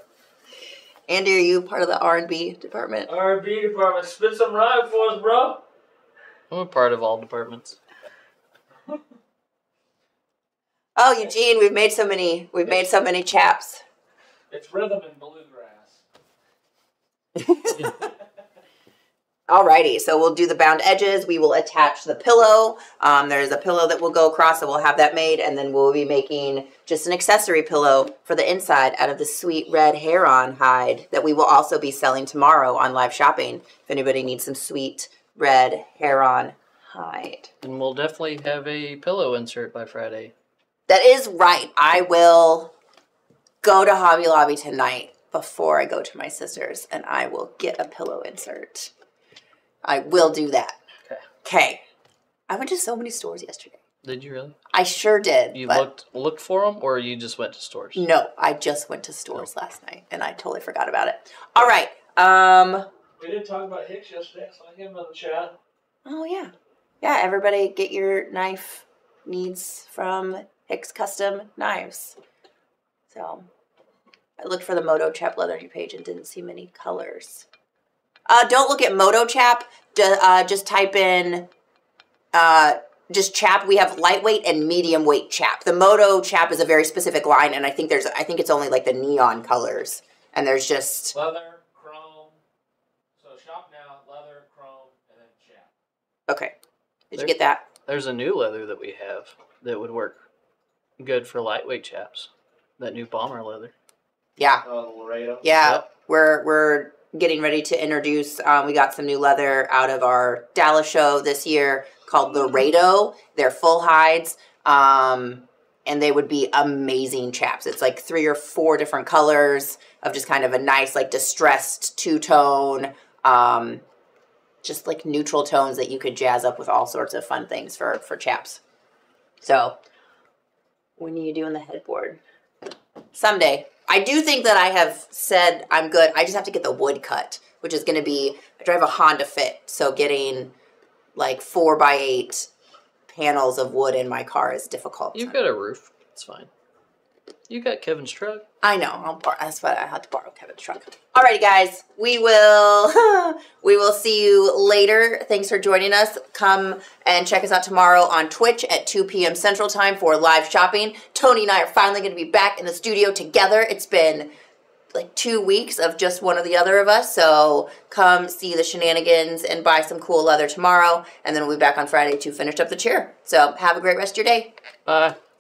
Andy, are you part of the R and B department? R and B department. Spit some rhyme for us, bro. I'm a part of all departments. Oh, Eugene, we've made so many. We've made so many chaps. It's rhythm and bluegrass. Alrighty, so we'll do the bound edges. We will attach the pillow. Um, there's a pillow that will go across, so we'll have that made, and then we'll be making just an accessory pillow for the inside out of the sweet red heron hide that we will also be selling tomorrow on live shopping. If anybody needs some sweet red heron hide. And we'll definitely have a pillow insert by Friday. That is right. I will go to Hobby Lobby tonight before I go to my sister's and I will get a pillow insert. I will do that. Okay. Okay. I went to so many stores yesterday. Did you really? I sure did. You but looked looked for them, or you just went to stores? No, I just went to stores last night and I totally forgot about it. All right. Um. We did talk about Hicks yesterday. I saw him in the chat. Oh yeah, yeah. Everybody, get your knife needs from Hicks Custom Knives. So, I looked for the Moto Chap leather page and didn't see many colors. Uh, don't look at Moto Chap. Uh, just type in, uh, just chap. We have lightweight and medium weight chap. The Moto Chap is a very specific line, and I think there's, I think it's only like the neon colors, and there's just Leather, chrome. So shop now, leather, chrome, and then chat. okay. Did you get that? There's a new leather that we have that would work good for lightweight chaps. That new bomber leather. Yeah. Oh, the Laredo. Yeah, Yep. we're we're getting ready to introduce. Um, we got some new leather out of our Dallas show this year called Laredo. They're full hides, um, and they would be amazing chaps. It's like three or four different colors of just kind of a nice, like distressed two tone. Um, just like neutral tones that you could jazz up with all sorts of fun things for for chaps. So, when are you doing the headboard? Someday. I do think that I have said I'm good. I just have to get the wood cut, which is going to be. I drive a Honda Fit, so getting like four by eight panels of wood in my car is difficult. You've got a roof. It's fine. You got Kevin's truck. I know. I'll that's why I had to borrow Kevin's truck. Alrighty, guys. We will we will see you later. Thanks for joining us. Come and check us out tomorrow on Twitch at 2 p.m. Central Time for live shopping. Tony and I are finally going to be back in the studio together. It's been like two weeks of just one or the other of us. So come see the shenanigans and buy some cool leather tomorrow. And then we'll be back on Friday to finish up the chair. So have a great rest of your day. Bye.